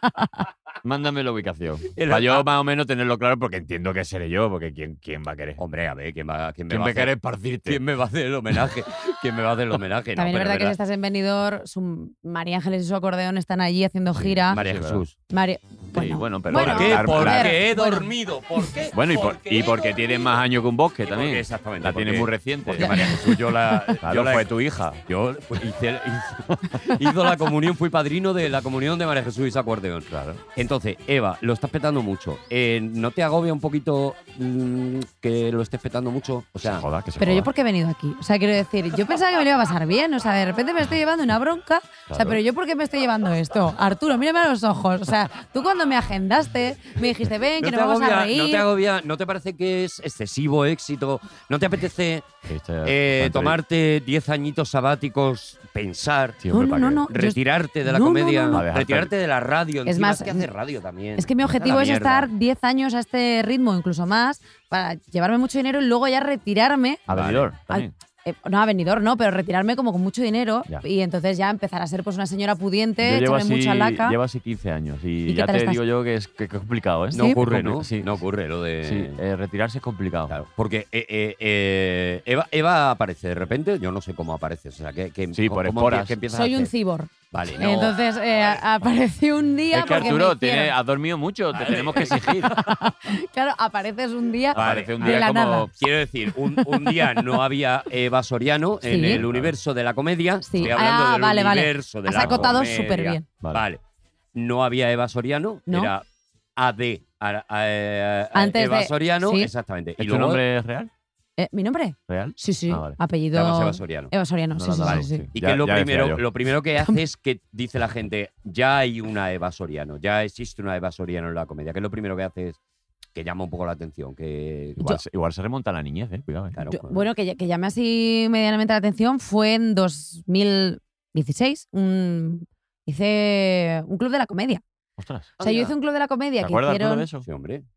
Mándame la ubicación. El- Para yo más o menos tenerlo claro, porque entiendo que seré yo, porque ¿quién, quién va a querer? Hombre, a ver, ¿quién, va, quién me ¿Quién va va a a querer hacer, esparcirte? ¿quién me va a hacer el homenaje? ¿Quién me va a hacer el homenaje? No, También es pero verdad que si estás en Benidorm, su- María Ángeles y su acordeón están allí haciendo gira. María Sí, Jesús. María- Sí, Bueno, bueno, pero ¿Por la- qué? la- Porque la- he Bueno. dormido. ¿Por qué? Bueno, y, por- y porque tiene más años que un bosque porque- también. exactamente, La tiene porque- muy reciente. Porque María Jesús, yo la. yo Claro, la- fue tu hija. Yo fui- hice, hizo, hizo la comunión, fui padrino de la comunión de María Jesús y su acordeón. Claro. Entonces, Eva, lo estás petando mucho. Eh, ¿No te agobia un poquito mm, que lo estés petando mucho? O sea, Joda, que se Pero yo joda. porque he venido aquí. O sea, quiero decir, yo pensaba que me lo iba a pasar bien. O sea, de repente me estoy llevando una bronca. O sea, Claro. pero yo por qué me estoy llevando esto. Arturo, mírame a los ojos. O sea, tú cuando me agendaste, me dijiste, ven, que nos vamos a no reír. te agobia, no te parece que es excesivo éxito, no te apetece Este- eh, tanto- tomarte 10 añitos sabáticos, pensar, Sí, no, hombre, no, ¿para no, qué? no. Yo- retirarte de la no, no, comedia, no, no. A dejar- retirarte de la radio. Es encima más, que hace radio también. es que mi Vete a la objetivo es mierda. estar 10 años a este ritmo, incluso más, para llevarme mucho dinero y luego ya retirarme. A Vale. Benidorm también. eh, no, a venidor no, pero retirarme como con mucho dinero Ya. y entonces ya empezar a ser pues una señora pudiente, Yo llevo echarme así, mucha laca. llevo así 15 años y, ¿Y qué ya tal te estás? digo yo que es que- que es complicado, ¿eh? No ocurre, Es compli- ¿no? Sí, No ocurre lo de. sí, eh, retirarse es complicado. Claro, porque eh, eh, eh, Eva, Eva aparece de repente, yo no sé cómo aparece, o sea, que, que- Sí, co- por cómo esporas. empie- que empieza Soy a un hacer. cibor. Vale, no. Entonces eh, aparecí un día Es que porque me Arturo, tiene- hicieron- has dormido mucho, te tenemos que exigir. Claro, apareces un día Vale, Parece un de día la como nada. Quiero decir, un, un día no había Eva Soriano en Sí. el universo de la comedia. Sí. Estoy hablando Ah, del vale, vale. universo de Has la acotado comedia. superbién. Vale. No había Eva Soriano, No. era AD. a- a- a- a- Antes Eva de- Soriano, sí. exactamente. ¿Es Y tu luego Este nombre es real? Eh, ¿Mi nombre? ¿Real? Sí, sí. Ah, vale. Apellido llamas Eva Soriano. Eva Soriano, No Ah, sí, lo sí, has dado, sí, sí. sí. Y Ya- que lo ya decía primero, yo. lo primero que hace es que dice la gente, ya hay una Eva Soriano, ya existe una Eva Soriano en la comedia, que lo primero que hace es que llama un poco la atención, que Igual, se, igual se remonta a la niñez, ¿eh? Cuidado. eh. claro, Yo- bueno, que, ll- que llame así medianamente la atención fue en 2000, 16, un- hice un club de la comedia. Ostras. O sea, yo Anda. hice un club de la ¿Te comedia que acuerdas alguno hicieron, de eso? Sí, hombre.